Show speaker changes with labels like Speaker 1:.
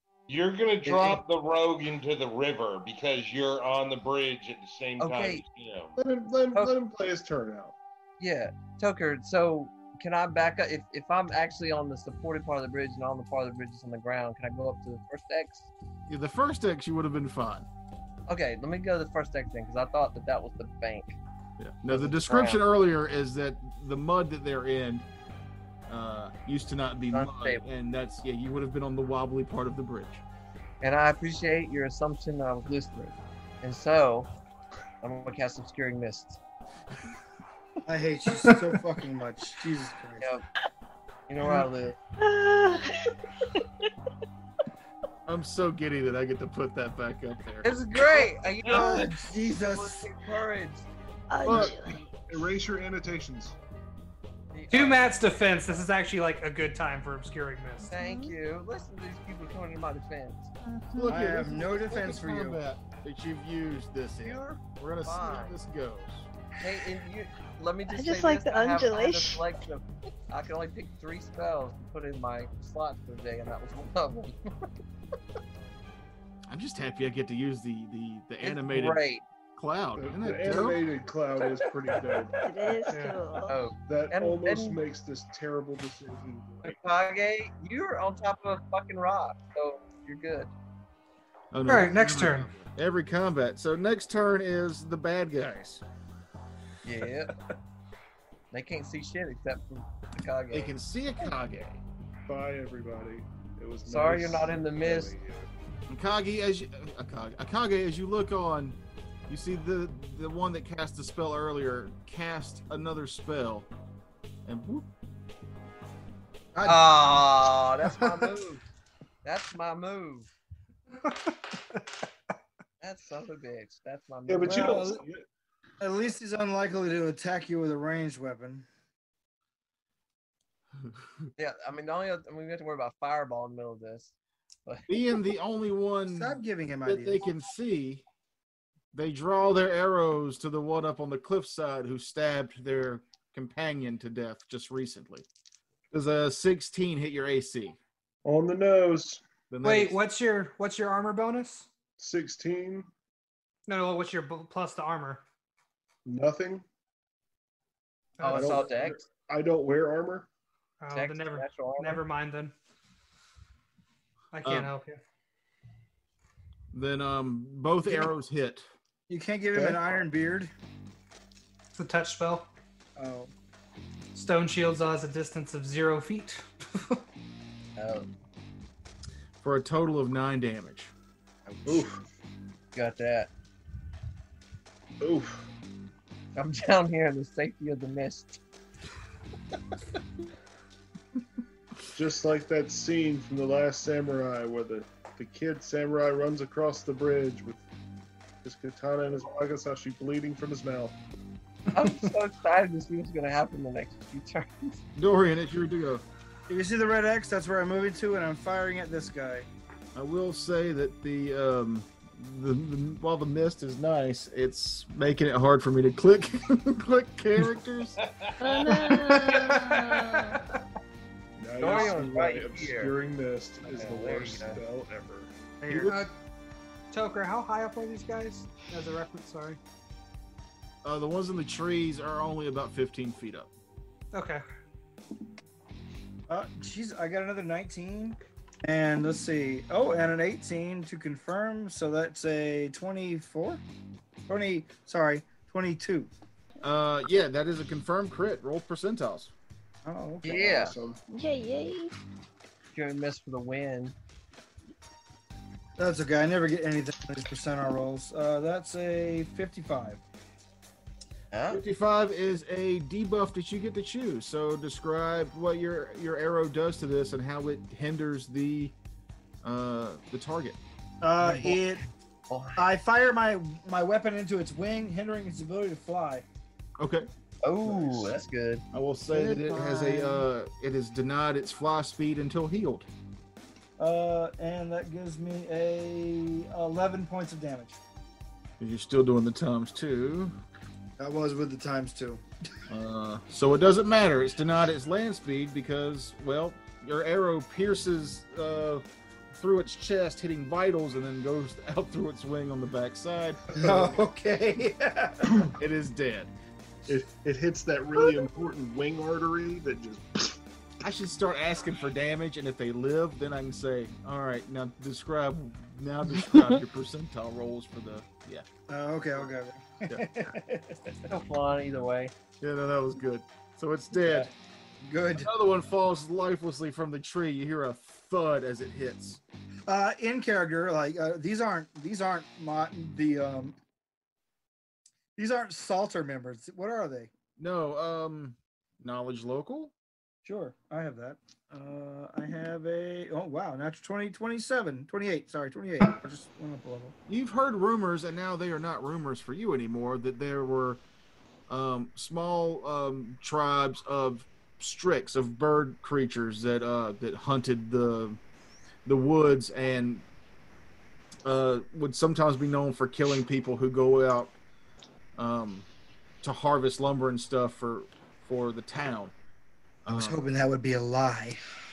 Speaker 1: you're gonna drop the rogue into the river because you're on the bridge at the same time.
Speaker 2: Okay.
Speaker 1: as him.
Speaker 3: let him let him,
Speaker 2: Oh.
Speaker 3: let him play his turn out.
Speaker 2: Yeah, Toker. So can I back up? If if I'm actually on the supported part of the bridge and on the part of the bridge that's on the ground, can I go up to the first X?
Speaker 4: yeah, uh, the first X you would have been fine.
Speaker 2: Okay, let me go to the first X then, because I thought that that was the bank.
Speaker 4: Yeah. No, the description earlier is that the mud that they're in uh, used to not be mud,
Speaker 2: Unstable.
Speaker 4: and that's yeah, you would have been on the wobbly part of the bridge.
Speaker 2: And I appreciate your assumption that I was listening. And so I'm gonna cast obscuring mist.
Speaker 5: I hate you so fucking much. Jesus Christ.
Speaker 2: Yep. You know where I live.
Speaker 4: I'm so giddy that I get to put that back up there.
Speaker 2: It's great. I- You know,
Speaker 5: God, Jesus.
Speaker 2: courage.
Speaker 6: Undulate.
Speaker 3: Erase your annotations.
Speaker 7: To Matt's defense, this is actually like a good time for obscuring this.
Speaker 2: Thank
Speaker 6: Mm-hmm.
Speaker 2: you. Listen to these people coming to my defense.
Speaker 6: Uh-huh.
Speaker 4: Look
Speaker 5: I
Speaker 4: at
Speaker 5: have
Speaker 4: this-
Speaker 5: no
Speaker 4: look at
Speaker 5: defense
Speaker 4: the
Speaker 5: for you.
Speaker 4: combat That you've used this in.
Speaker 2: You're
Speaker 4: We're gonna see how
Speaker 2: fine.
Speaker 4: this goes.
Speaker 2: Hey, and you, let me
Speaker 6: I
Speaker 2: just.
Speaker 6: just
Speaker 2: say
Speaker 6: like
Speaker 2: this,
Speaker 6: the
Speaker 2: I have- I have a
Speaker 6: undulation.
Speaker 2: selection of- I can only pick three spells to put in my slots for the day, and that was one of them.
Speaker 4: I'm just happy I get to use the the, the
Speaker 2: It's
Speaker 4: animated
Speaker 2: Great. Oh,
Speaker 3: The,
Speaker 4: cloud. Isn't
Speaker 3: the
Speaker 4: that dope?
Speaker 3: animated cloud is pretty dope.
Speaker 6: It is
Speaker 7: Yeah.
Speaker 6: cool.
Speaker 2: Oh,
Speaker 3: That
Speaker 2: And-
Speaker 3: almost
Speaker 2: and-
Speaker 3: makes this terrible decision.
Speaker 2: Kage, you're on top of a fucking rock, so you're good.
Speaker 4: Oh, no.
Speaker 7: All right, next
Speaker 4: Every
Speaker 7: turn.
Speaker 4: combat. Every combat. So next turn is the bad guys.
Speaker 2: Yeah. they can't see shit except for the
Speaker 4: They
Speaker 2: Kage.
Speaker 4: can see a Kage.
Speaker 3: Bye, everybody. It was.
Speaker 2: Sorry
Speaker 3: nice
Speaker 2: you're not in the
Speaker 3: knowing
Speaker 2: mist.
Speaker 3: you.
Speaker 4: Akagi, as you, Akagi, Akagi, as you look on, you see the the one that cast the spell earlier cast another spell, and whoop,
Speaker 2: Ah, that's my move. That's my move. That's son of a bitch. That's my move.
Speaker 3: Yeah, but you
Speaker 5: Well,
Speaker 3: don't. see it.
Speaker 5: At least he's unlikely to attack you with a ranged weapon.
Speaker 2: Yeah, I mean, the only other, I mean, we have to worry about fireball in the middle of this.
Speaker 4: being the only one
Speaker 5: Stop giving him
Speaker 4: that they
Speaker 5: ideas.
Speaker 4: can see, they draw their arrows to the one up on the cliffside who stabbed their companion to death just recently. Does a 16 hit your AC?
Speaker 3: On the nose,
Speaker 4: Then that
Speaker 7: Wait,
Speaker 4: is-
Speaker 7: what's your what's your armor bonus?
Speaker 3: sixteen.
Speaker 7: No, no, what's your b- plus the armor?
Speaker 3: Nothing.
Speaker 2: Oh,
Speaker 7: Uh,
Speaker 2: it's
Speaker 3: don't-
Speaker 2: all Dex.
Speaker 3: I don't wear armor.
Speaker 7: oh,
Speaker 2: Dex
Speaker 7: then never,
Speaker 2: natural armor.
Speaker 7: never mind then. I can't
Speaker 4: Um,
Speaker 7: help you.
Speaker 4: Then um, both arrows hit.
Speaker 5: You can't give him an iron beard.
Speaker 7: It's a touch spell.
Speaker 5: Oh.
Speaker 7: Stone shields us a distance of zero feet.
Speaker 2: Oh,
Speaker 4: for a total of nine damage.
Speaker 3: Oof.
Speaker 2: got that.
Speaker 3: Oof.
Speaker 2: I'm down here in the safety of the mist.
Speaker 3: Just like that scene from The Last Samurai where the, the kid samurai runs across the bridge with his katana in his wagasashi bleeding from his mouth.
Speaker 2: I'm so excited to see what's going to happen the next few turns.
Speaker 4: Dorian, it's your to go.
Speaker 5: You see the red X? That's where I'm moving to, and I'm firing at this guy.
Speaker 4: I will say that the um, the, the while the mist is nice, it's making it hard for me to click click characters.
Speaker 6: Oh, no.
Speaker 3: Now you
Speaker 2: Dorian
Speaker 3: see
Speaker 2: was
Speaker 3: why
Speaker 2: right
Speaker 3: obscuring mist is
Speaker 2: Yeah,
Speaker 3: the
Speaker 2: there you
Speaker 3: worst
Speaker 2: go.
Speaker 3: spell ever.
Speaker 5: Here.
Speaker 7: Uh, Toker, how high up are these guys? As a reference, sorry.
Speaker 4: Uh, the ones in the trees are only about 15 feet up.
Speaker 7: Okay.
Speaker 5: Uh, Jeez, I got another 19. And let's see. Oh, and an 18 to confirm. So that's a 24? 20, sorry, 22.
Speaker 4: Uh, yeah, that is a confirmed crit. Roll percentiles.
Speaker 5: Oh, okay.
Speaker 2: Yeah,
Speaker 3: Awesome.
Speaker 6: Yay, yay.
Speaker 2: going to miss for the win.
Speaker 5: That's okay. I never get anything from these percentile rolls. Uh, that's a 55.
Speaker 2: Huh?
Speaker 4: 55 is a debuff that you get to choose. So describe what your your arrow does to this and how it hinders the uh, the target.
Speaker 5: Uh, it.
Speaker 2: Oh,
Speaker 5: I fire my my weapon into its wing, hindering its ability to fly.
Speaker 4: Okay.
Speaker 2: oh, that's good.
Speaker 4: I will say that it has a uh, it is denied its fly speed until healed.
Speaker 5: Uh, and that gives me a 11 points of damage.
Speaker 4: You're still doing the times two.
Speaker 5: That was with the times two.
Speaker 4: Uh, so it doesn't matter. It's denied its land speed because, well, your arrow pierces uh, through its chest, hitting vitals, and then goes out through its wing on the backside.
Speaker 5: okay. Uh,
Speaker 4: It is dead.
Speaker 3: It, it hits that really important wing artery that just
Speaker 4: I should start asking for damage, and if they live, then I can say, "All right, now describe, now describe your percentile rolls for the." Yeah,
Speaker 5: Uh, okay, okay. okay.
Speaker 2: Still fun either way.
Speaker 4: yeah, no, that was good. So it's dead.
Speaker 5: Good.
Speaker 4: Another one falls lifelessly from the tree. You hear a thud as it hits.
Speaker 5: Uh, in character, like uh, these aren't these aren't my the um these aren't Salter members. What are they?
Speaker 4: No, um, knowledge local.
Speaker 5: Sure, I have that. Uh, I have a oh wow, natural 20, 27, 28. Sorry, 28. I just went up a level.
Speaker 4: You've heard rumors, and now they are not rumors for you anymore, that there were um, small um, tribes of strix of bird creatures that uh, that hunted the the woods and uh, would sometimes be known for killing people who go out um, to harvest lumber and stuff for for the town.
Speaker 5: I was
Speaker 4: Um,
Speaker 5: hoping that would be a lie.